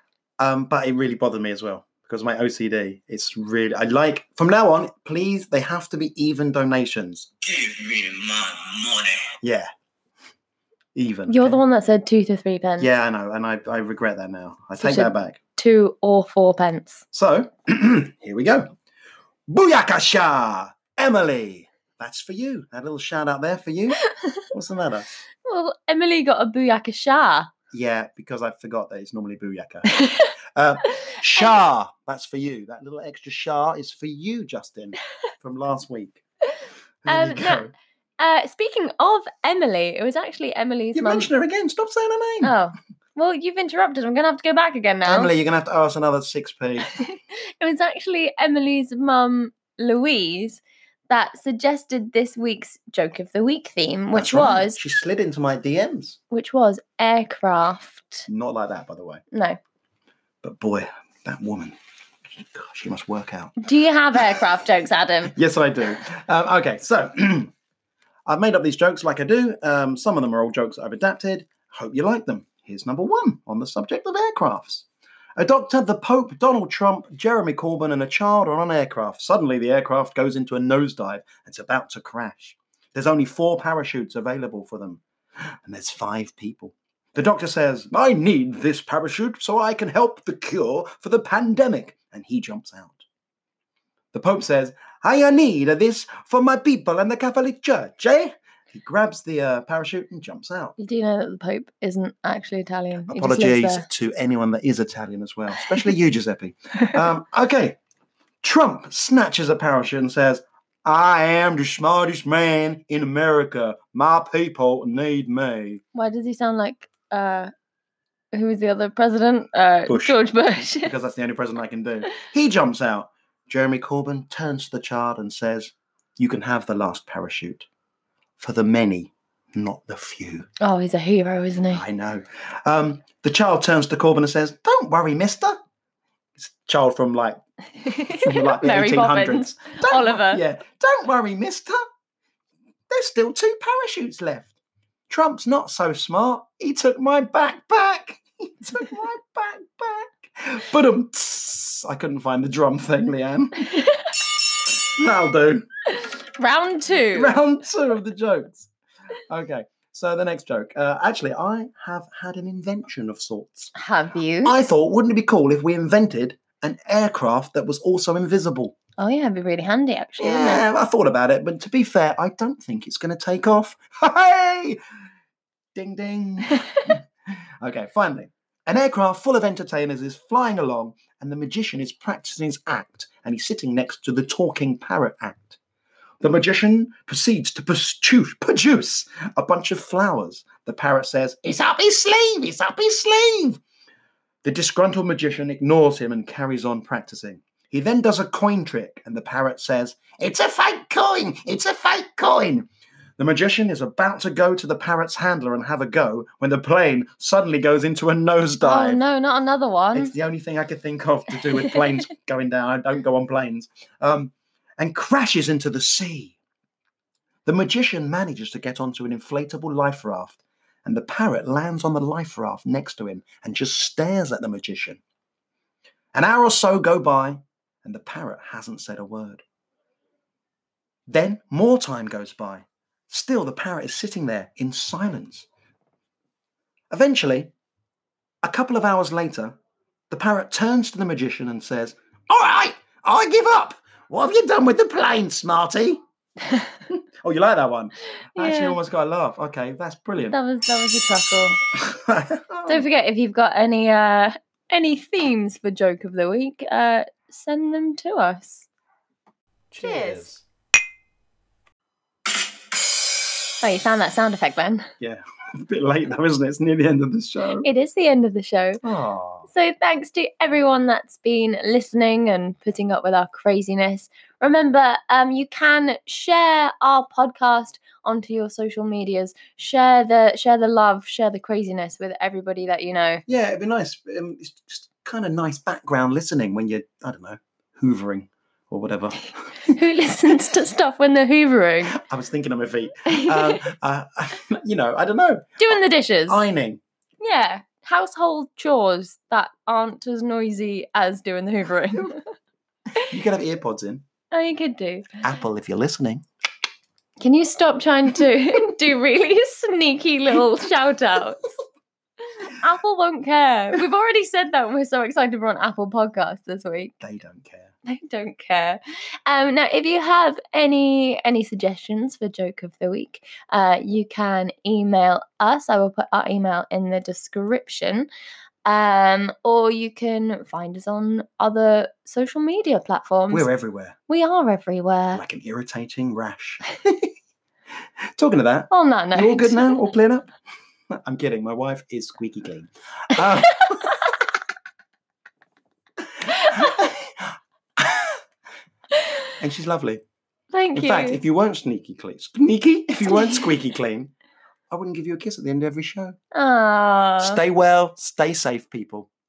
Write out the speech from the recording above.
Um, but it really bothered me as well because my OCD. It's really. I like. From now on, please, they have to be even donations. Give me my money. Yeah. Even. You're okay? the one that said two to three pence. Yeah, I know. And I, I regret that now. I So take should- that back. Two or four pence. So here we go. Booyakasha! Emily! That's for you. That little shout out there for you. What's the matter? Well, Emily got a booyaka shah. Yeah, because I forgot that it's normally booyaka. Uh, Shah! That's for you. That little extra Shah is for you, Justin, from last week. There Um, you no, go. Uh, speaking of Emily, it was actually Emily's you mum. mentioned her again. Stop saying her name. Oh, well, you've interrupted. I'm going to have to go back again now. Emily, you're going to have to owe us another 6p. it was actually Emily's mum, Louise, that suggested this week's joke of the week theme, which That's right. was She slid into my DMs. which was aircraft. Not like that, by the way. No, But boy, that woman. God, she must work out. do you have aircraft jokes, Adam? yes, I do. Um, okay, so I've made up these jokes like I do. Um, some of them are old jokes that I've adapted. Hope you like them. Here's number one on the subject of aircrafts. A doctor, the Pope, Donald Trump, Jeremy Corbyn, and a child are on an aircraft. Suddenly, the aircraft goes into a nosedive. It's about to crash. There's only four parachutes available for them, and there's five people. The doctor says, I need this parachute so I can help the cure for the pandemic. And he jumps out. The Pope says, I need this for my people and the Catholic Church, eh? He grabs the uh, parachute and jumps out. You do know that the Pope isn't actually Italian. He just lives Apologies there. to anyone that is Italian as well, especially you, Giuseppe. Um, okay. Trump snatches a parachute and says, I am the smartest man in America. My people need me. Why does he sound like uh who was the other president? Uh Bush. George Bush. because that's the only present I can do. He jumps out. Jeremy Corbyn turns to the child and says, You can have the last parachute for the many, not the few. oh, he's a hero, isn't he? I know. Um, the child turns to Corbyn and says, Don't worry, mister. It's a child from like, from like the Mary 1800s. Poppins. Don't, Oliver. Yeah. Don't worry, mister. There's still two parachutes left. Trump's not so smart. He took my backpack. He took my backpack. But um, I couldn't find the drum thing, Leanne. That'll do. Round two. Round two of the jokes. Okay. So the next joke. Uh, actually, I have had an invention of sorts. Have you? I thought, wouldn't it be cool if we invented an aircraft that was also invisible? oh yeah, it'd be really handy actually, wouldn't it? Yeah, I thought about it, but to be fair, I don't think it's going to take off. Hey! Ding ding. okay, finally. An aircraft full of entertainers is flying along, and the magician is practicing his act, and he's sitting next to the talking parrot act. The magician proceeds to produce, produce a bunch of flowers. The parrot says, It's up his sleeve! It's up his sleeve! The disgruntled magician ignores him and carries on practicing. He then does a coin trick, and the parrot says, It's a fake coin! It's a fake coin! The magician is about to go to the parrot's handler and have a go when the plane suddenly goes into a nosedive. Oh no, not another one. It's the only thing I could think of to do with planes going down. I don't go on planes. Um, and crashes into the sea. The magician manages to get onto an inflatable life raft, and the parrot lands on the life raft next to him and just stares at the magician. An hour or so go by, and the parrot hasn't said a word. Then more time goes by. Still, the parrot is sitting there in silence. Eventually, a couple of hours later, the parrot turns to the magician and says, All right, I give up. What have you done with the plane, smarty? oh, you like that one? I actually Yeah. almost got a laugh. Okay, that's brilliant. That was that was a chuckle. Don't forget if you've got any uh any themes for joke of the week, uh send them to us. Cheers. Oh, you found that sound effect, Ben. a bit late though, isn't it? It's near the end of the show. It is the end of the show. Oh, So, thanks to everyone that's been listening and putting up with our craziness. Remember, um, you can share our podcast onto your social medias. Share the share the love, share the craziness with everybody that you know. yeah, it'd be nice. Um, it's just kind of nice background listening when you're, I don't know, hoovering or whatever. Who listens to stuff when they're hoovering, I was thinking on my feet. Um, uh, you know, I don't know. doing the dishes? Ironing. Yeah, household chores that aren't as noisy as doing the hoovering. You can have earpods in. oh, you could do. Apple, if you're listening. Can you stop trying to do really sneaky little shout outs? Apple won't care. We've already said that and we're so excited we're on Apple Podcast this week. They don't care. They don't care. Um, now, if you have any any suggestions for joke of the week, uh, you can email us. I will put our email in the description, um, or you can find us on other social media platforms. We're everywhere, We are everywhere. like an irritating rash. Talking of that, On that note, you all good now? All cleared up? I'm kidding. My wife is squeaky clean. Uh, and she's lovely. Thank In you. fact, if you weren't sneaky clean, sneaky, if you weren't squeaky clean, I wouldn't give you a kiss at the end of every show. Aw. Stay well, stay safe, people.